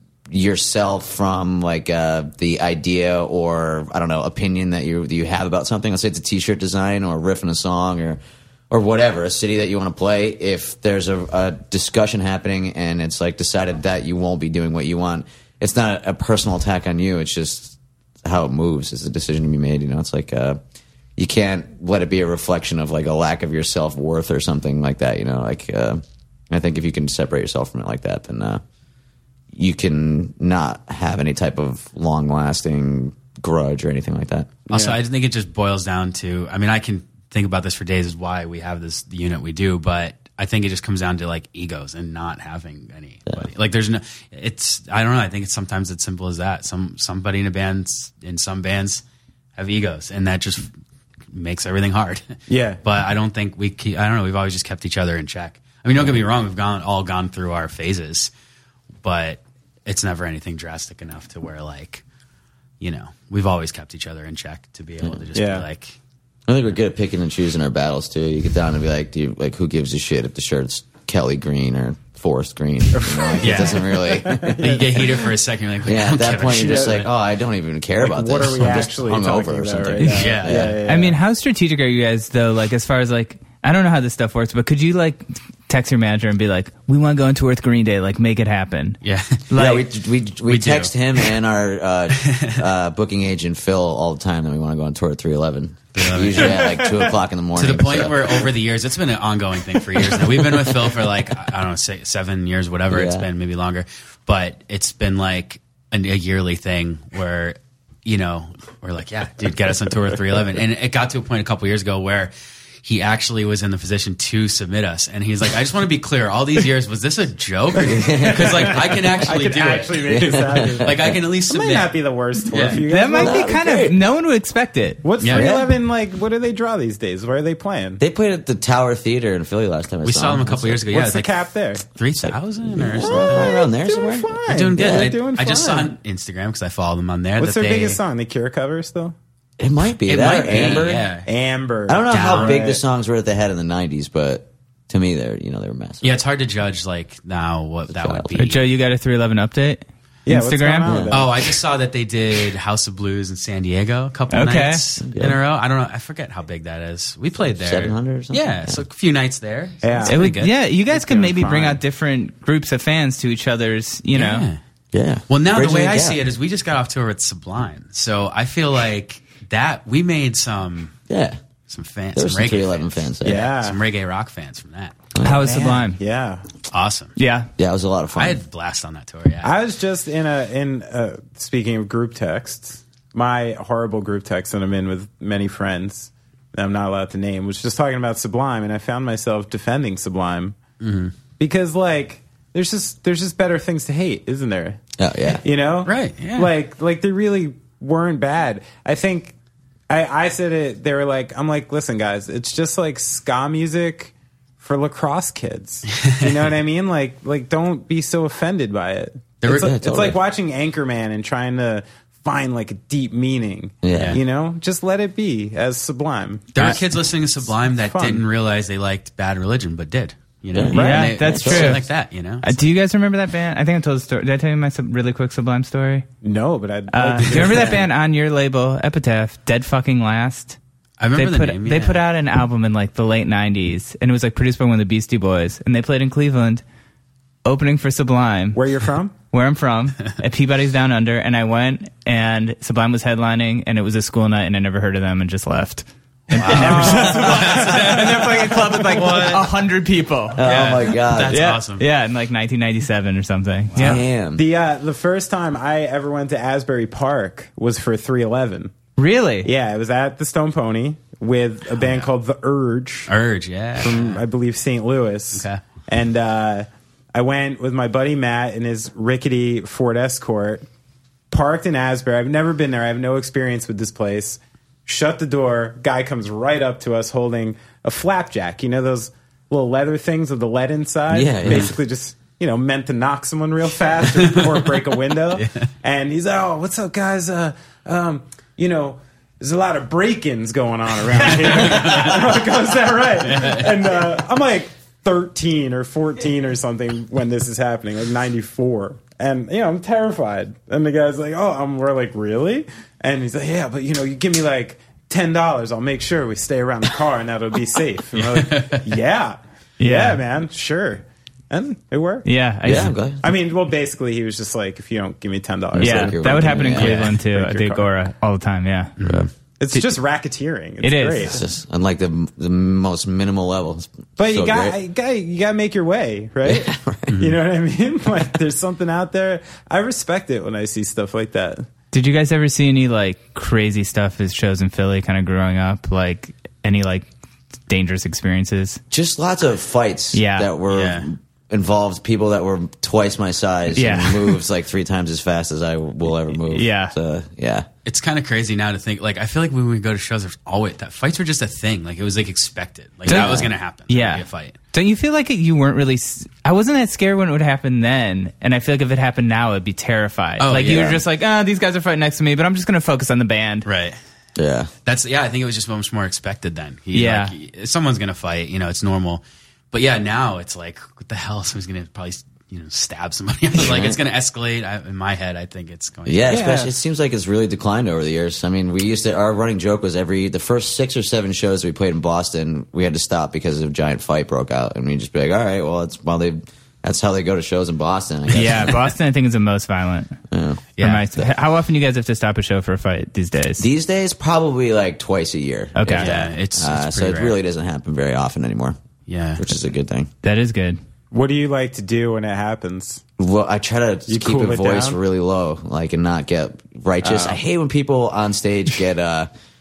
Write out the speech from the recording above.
yourself from like uh, the idea or I don't know opinion that you that you have about something. Let's say it's a T-shirt design or a riff in a song or or whatever a city that you want to play. If there's a, a discussion happening and it's like decided that you won't be doing what you want, it's not a personal attack on you. It's just how it moves. It's a decision to be made. You know, it's like. Uh, you can't let it be a reflection of like a lack of your self worth or something like that. You know, like uh, I think if you can separate yourself from it like that, then uh, you can not have any type of long lasting grudge or anything like that. Also, I think it just boils down to. I mean, I can think about this for days. Is why we have this the unit we do, but I think it just comes down to like egos and not having anybody. Like, there's no. It's. I don't know. I think it's sometimes it's simple as that. Some somebody in a band's in some bands have egos, and that just makes everything hard. Yeah. but I don't think we. Keep, I don't know. We've always just kept each other in check. I mean, don't get me wrong. We've gone all gone through our phases, but it's never anything drastic enough to where like you know, we've always kept each other in check to be able to just Yeah. be like, I think we're good at picking and choosing our battles too. You get down and be like, do you, like who gives a shit if the shirt's Kelly Green or Forest Green? You know, like, Yeah. It doesn't really. you get heated for a second, you're like, Yeah, "I at don't give that a point, you're just shit." like, oh, I don't even care about what this. are we I'm just actually hungover talking or about something. right now? Yeah. I mean, how strategic are you guys though? Like, as far as like, I don't know how this stuff works, but could you like text your manager and be like, "We want to go into Earth Green Day, like make it happen." yeah, yeah, we, Like- we, we, We do. text him and our uh, uh, booking agent Phil all the time that we want to go on tour at three eleven. Usually at like two o'clock in the to morning. the point so- where over the years, it's been an ongoing thing for years now. We've been with Phil for like, I I don't know, six, seven years, whatever it's Yeah. been, maybe longer, but it's been like an, a yearly thing where, you know, we're like, yeah, dude, get us on tour 311. And it got to a point a couple years ago where he actually was in the position to submit us. And he's like, I just want to be clear. All these years, was this a joke? Because like, I can actually Could do actually it. make this happen. Like I can at least It submit. might not be the worst tour Yeah. for you guys. That might that'd be be kind great. of no one would expect it. What's Yeah. 311 like? What do they draw these days? Where are they playing? they played at the Tower Theater in Philly last time. I We saw, saw them a couple years ago. Yeah, What's it's the like cap there? three thousand or something. Right around there Doing somewhere. fine. What They're doing good. They're I, doing I just saw fine. on Instagram because I follow them on there. What's that their they, biggest song? The Cure covers though. It might be It that might or be, Amber. yeah. Amber. I don't know how Down. big the songs were that they had in the '90s, but to me, they're you know they were massive. Yeah, it's hard to judge like now what that would child. Uh, be. Joe, you got a 311 update? Yeah, what's going on with Instagram? that? Oh, I just saw that they did House of Blues in San Diego a couple Okay. nights in a row. I don't know. I forget how big that is. We played there. 700 or something? Yeah, so a few nights there. So Yeah. it's It It pretty would, good. yeah, you guys could doing maybe bring fine. out different groups of fans to each other's, you know. Yeah. yeah. Well, now Bridging the way I gap. see it is we just got off tour with Sublime. So I feel like that we made some yeah, some fans, there some were some reggae 311 fans. fans. there. Yeah. Some reggae rock fans from that. How is Sublime? Yeah. Awesome. Yeah. yeah, it was a lot of fun. I had a blast on that tour. Yeah. I was just in a in uh speaking of group texts, my horrible group text that I'm in with many friends that I'm not allowed to name was just talking about Sublime, and I found myself defending Sublime because like there's just there's just better things to hate, isn't there? oh yeah, You know, Right, yeah. Like like they really weren't bad. I think I I said it. They were like, I'm like, listen, guys, it's just like ska music. For lacrosse kids, you know what I mean? Like, like, don't be so offended by it. There It's, were- like, Yeah, it's totally. like watching Anchorman and trying to find like a deep meaning. Yeah. You know, just let it be as sublime. Uh, There were kids listening to Sublime that fun. didn't realize they liked Bad Religion, but did. You know, Yeah. And Yeah, they- that's shit true. Like that, you know. Uh, do you guys remember that band? I think I told the story. Did I tell you my sub- really quick Sublime story? No, but I'd Uh, do you remember that band on your label, Epitaph, Dead Fucking Last? I they remember the put name. they yeah. put out an album in like the late '90s, and it was like produced by one of the Beastie Boys, and they played in Cleveland, opening for Sublime, where you're from? where I'm from, at Peabody's Down Under, and I went, and Sublime was headlining, and it was a school night, and I never heard of them, and just left. And, and never saw Sublime. and they're playing a club with like a hundred people. oh my god, That's yeah, awesome. Yeah, in like 1997 or something. Yeah, damn. The uh, the first time I ever went to Asbury Park was for 311. really. Yeah, it was at the Stone Pony with a band called The Urge. Urge, yeah. from I believe St. Louis. Okay. And uh, I went with my buddy Matt in his rickety Ford Escort, parked in Asbury. I've never been there. I have no experience with this place. Shut the door. Guy comes right up to us holding a flapjack. You know those little leather things with the lead inside. Yeah, yeah. Basically, just you know meant to knock someone real fast or, or break a window. And he's like, "Oh, what's up, guys? Uh, um, you know." There's a lot of break-ins going on around here. I'm like, "Oh, is that right? And uh, I'm like, 13 or 14 or something when this is happening, like 94. And, you know, I'm terrified. And the guy's like, oh, I'm, we're like, really? And he's like, yeah, but, you know, you give me like $10, I'll make sure we stay around the car and that'll be safe. And we're like, yeah, yeah, Yeah. man, sure. And it worked. Yeah, I Yeah, I'm glad. I mean, well, basically, he was just like, if you don't give me $10, yeah, Mm-hmm. Break your that would window, happen in yeah. Cleveland too Break at the your car. Agora all the time. Yeah, it's just racketeering. It's It is. Great. It's just on like the the most minimal level. It's But so you got great. you got you got to make your way, right? You know what I mean? Like there's something out there. I respect it when I see stuff like that. Did you guys ever see any like crazy stuff as shows in Philly kind of growing up? Like any like dangerous experiences? just lots of fights Yeah. that were Yeah. involved people that were twice my size Yeah. and moves like three times as fast as I will ever move. Yeah. So, yeah. It's kind of crazy now to think. Like, I feel like when we go to shows, there's always that fights were just a thing. Like, it was like expected. Like Don't- that was gonna happen. There'd Yeah. be a fight. Don't you feel like you weren't really? s- I wasn't that scared when it would happen then, and I feel like if it happened now, I'd be terrified. Oh, like you yeah. were just like, ah, these guys are fighting next to me, but I'm just gonna focus on the band. Right. Yeah. That's yeah. I think it was just much more expected then. He, Yeah. like, he- someone's gonna fight. You know, it's normal. But yeah, now it's like what the hell? Someone's gonna probably you know stab somebody. else. like it's gonna escalate. I, in my head, I think it's going. to- Yeah, especially it seems like it's really declined over the years. I mean, we used to our running joke was every the first six or seven shows we played in Boston, we had to stop because a giant fight broke out, and we just be like, all right, well, it's well they that's how they go to shows in Boston. I guess. Yeah, Boston, I think is the most violent. Yeah. Reminds- how often do you guys have to stop a show for a fight these days? These days, probably like twice a year. Okay. Yeah. It's, Uh, it's so it pretty rare. really doesn't happen very often anymore, Yeah. which is a good thing. that is good. What do you like to do when it happens? Well, I try to You keep cool a it voice down? Oh. really low, like, and not get righteous. I hate when people on stage get uh,